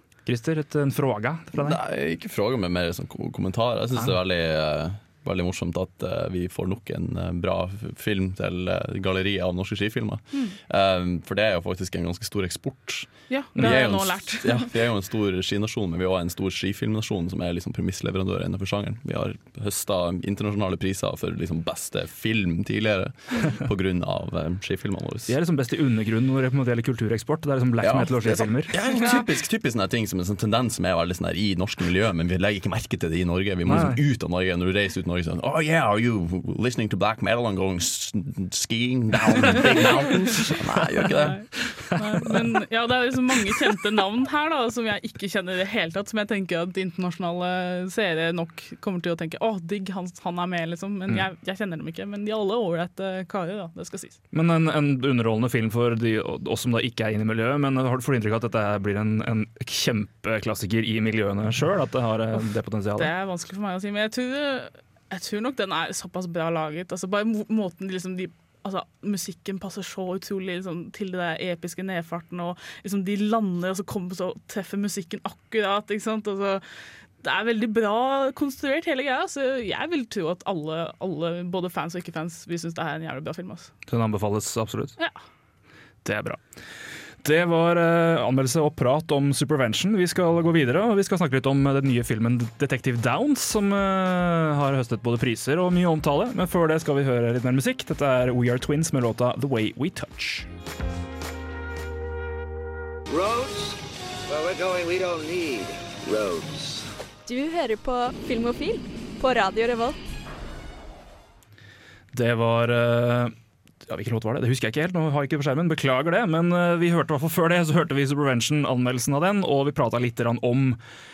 Christer, et, en fråga fra deg? Nei, ikke fråga, men mer sånn ko- kommentar. Jeg syns det er veldig eh, veldig morsomt at eh, vi får nok en eh, bra film til uh, galleriet av norske skifilmer. Mm. Eh, for det er jo faktisk en ganske stor eksport. Ja, det har er jeg nå lært. Ja, vi er jo en stor skinasjon, men vi er også en stor skifilmnasjon som er liksom premissleverandør innenfor sjangeren. Vi har høsta internasjonale priser for liksom beste film tidligere pga. Uh, skifilmene våre. Vi er liksom best i undergrunnen når det gjelder kultureksport. Det er liksom black Ja, metal og er skifilmer. Ja, typisk, typisk sånne ting som en sånn tendens som er veldig sånn her i norske miljø, men vi legger ikke merke til det i Norge. Vi må liksom ut av Norge. Når du reiser ut av Norge sånn Oh yeah, are you listening to black metal and going skiing down big mountains? Nei, jeg gjør ikke det. Nei, men ja, det er liksom mange kjente navn her da, som jeg ikke kjenner i det hele tatt. Som jeg tenker at internasjonale seere nok kommer til å tenke å, digg, han, han er med, liksom. Men Mm. jeg, jeg kjenner dem ikke. Men de er alle ålreite karer, da. Det skal sies. Men en, en underholdende film for de, oss som da ikke er inne i miljøet. Men har du fått inntrykk av at dette blir en, en kjempeklassiker i miljøene sjøl? At det har eh, det potensialet? Det er vanskelig for meg å si, men jeg tror, jeg tror nok den er såpass bra laget. Altså, bare måten de liksom de Altså, musikken passer så utrolig liksom, til det der episke nedfarten, og liksom, de lander, og så kommer så treffer musikken akkurat. Ikke sant? Altså, det er veldig bra konstruert, hele greia. Så jeg vil tro at alle, alle både fans og ikke-fans, vil synes det er en jævlig bra film. Altså. Den anbefales absolutt. Ja. Det er bra. Det var eh, anmeldelse og prat om Supervention. Vi skal gå videre og vi skal snakke litt om den nye filmen Detective Downs, som eh, har høstet både priser og mye omtale. Men før det skal vi høre litt mer musikk. Dette er We Are Twins med låta The Way We Touch. Roads? Where we're going, we don't need roads. Du hører på Filmofil på Radio Revolt. Det var eh, ja, Hvilken låt var det? Det husker jeg ikke helt. nå har jeg ikke på skjermen, Beklager det. Men eh, vi hørte i hvert fall før det så hørte vi Supervention, anmeldelsen av den, og vi prata litt om